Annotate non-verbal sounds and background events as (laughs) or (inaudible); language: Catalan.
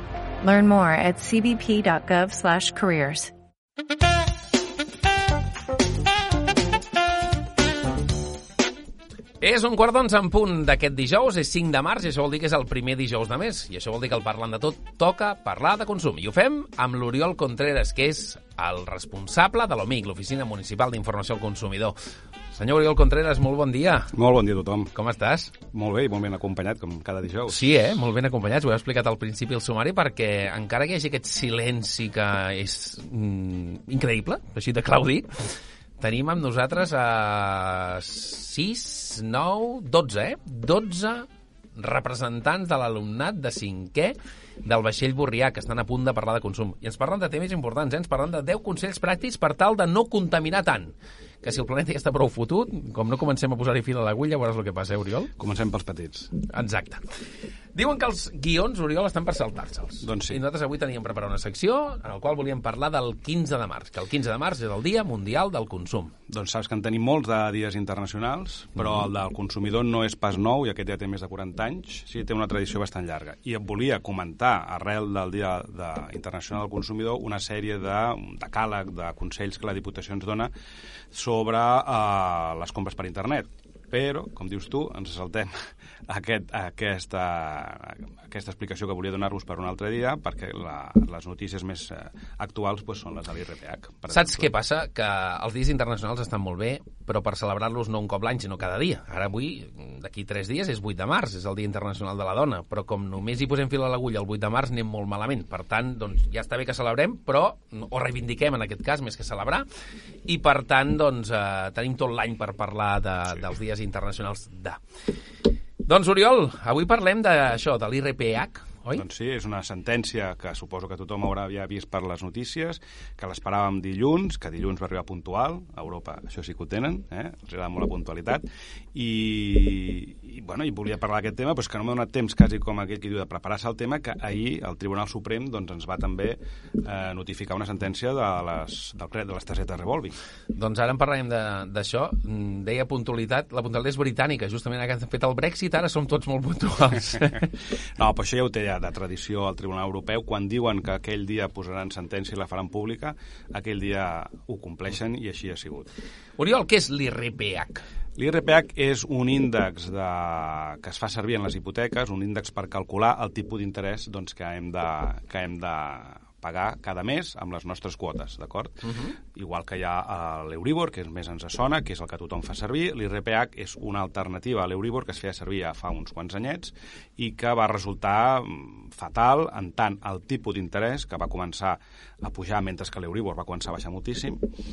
Learn more at cbp.gov/careers. És un quart d'onze en punt d'aquest dijous, és 5 de març, i això vol dir que és el primer dijous de mes. I això vol dir que el Parlant de Tot toca parlar de consum. I ho fem amb l'Oriol Contreras, que és el responsable de l'OMIC, l'Oficina Municipal d'Informació al Consumidor. Senyor Oriol Contreras, molt bon dia. Molt bon dia a tothom. Com estàs? Molt bé i molt ben acompanyat, com cada dijous. Sí, eh? Molt ben acompanyats. Ho he explicat al principi el sumari perquè encara que hi hagi aquest silenci que és mm, increïble, així de Claudi, tenim amb nosaltres a 6, 9, 12, eh? 12 representants de l'alumnat de cinquè del vaixell Borrià, que estan a punt de parlar de consum. I ens parlen de temes importants, eh? ens parlen de 10 consells pràctics per tal de no contaminar tant. Que si el planeta ja està prou fotut, com no comencem a posar-hi fil a l'agulla, veuràs el que passa, eh, Oriol? Comencem pels petits. Exacte. Diuen que els guions, Oriol, estan per saltar-se'ls. Doncs sí. I nosaltres avui teníem preparat una secció en la qual volíem parlar del 15 de març, que el 15 de març és el Dia Mundial del Consum. Doncs saps que en tenim molts de dies internacionals, però el del consumidor no és pas nou i aquest ja té més de 40 anys, sí té una tradició bastant llarga. I et volia comentar, arrel del Dia de, Internacional del Consumidor, una sèrie de decàleg de consells que la Diputació ens dona sobre uh, les compres per internet. Però, com dius tu, ens saltem (laughs) aquest, aquesta, aquesta explicació que volia donar-vos per un altre dia, perquè la, les notícies més eh, actuals pues, són les de l'IRPH. Saps què passa? Que els dies internacionals estan molt bé, però per celebrar-los no un cop l'any, sinó cada dia. Ara avui, d'aquí tres dies, és 8 de març, és el Dia Internacional de la Dona, però com només hi posem fil a l'agulla el 8 de març, anem molt malament. Per tant, doncs, ja està bé que celebrem, però o reivindiquem en aquest cas, més que celebrar, i per tant, doncs, eh, tenim tot l'any per parlar de, sí. dels dies internacionals de... Doncs, Oriol, avui parlem d'això, de l'IRPH, oi? Doncs sí, és una sentència que suposo que tothom haurà ja vist per les notícies, que l'esperàvem dilluns, que dilluns va arribar puntual, a Europa això sí que ho tenen, eh? els agrada molt la puntualitat, i, i, bueno, i volia parlar d'aquest tema, però que no m'ha donat temps, quasi com aquell que diu de preparar-se el tema, que ahir el Tribunal Suprem doncs, ens va també eh, notificar una sentència de les, del, de les targetes revolving. Doncs ara en parlarem d'això. Mm, deia puntualitat, la puntualitat és britànica, justament ara que han fet el Brexit, ara som tots molt puntuals. (laughs) no, però això ja ho té ja de tradició al Tribunal Europeu. Quan diuen que aquell dia posaran sentència i la faran pública, aquell dia ho compleixen i així ha sigut. Oriol, què és l'IRPH? L'IRPH és un índex de... que es fa servir en les hipoteques, un índex per calcular el tipus d'interès doncs, que hem de, que hem de pagar cada mes amb les nostres quotes, d'acord? Uh -huh. Igual que hi ha uh, l'Euribor, que més ens sona, que és el que tothom fa servir, l'IRPH és una alternativa a l'Euribor que es feia servir ja fa uns quants anyets i que va resultar mm, fatal en tant el tipus d'interès que va començar a pujar mentre que l'Euribor va començar a baixar moltíssim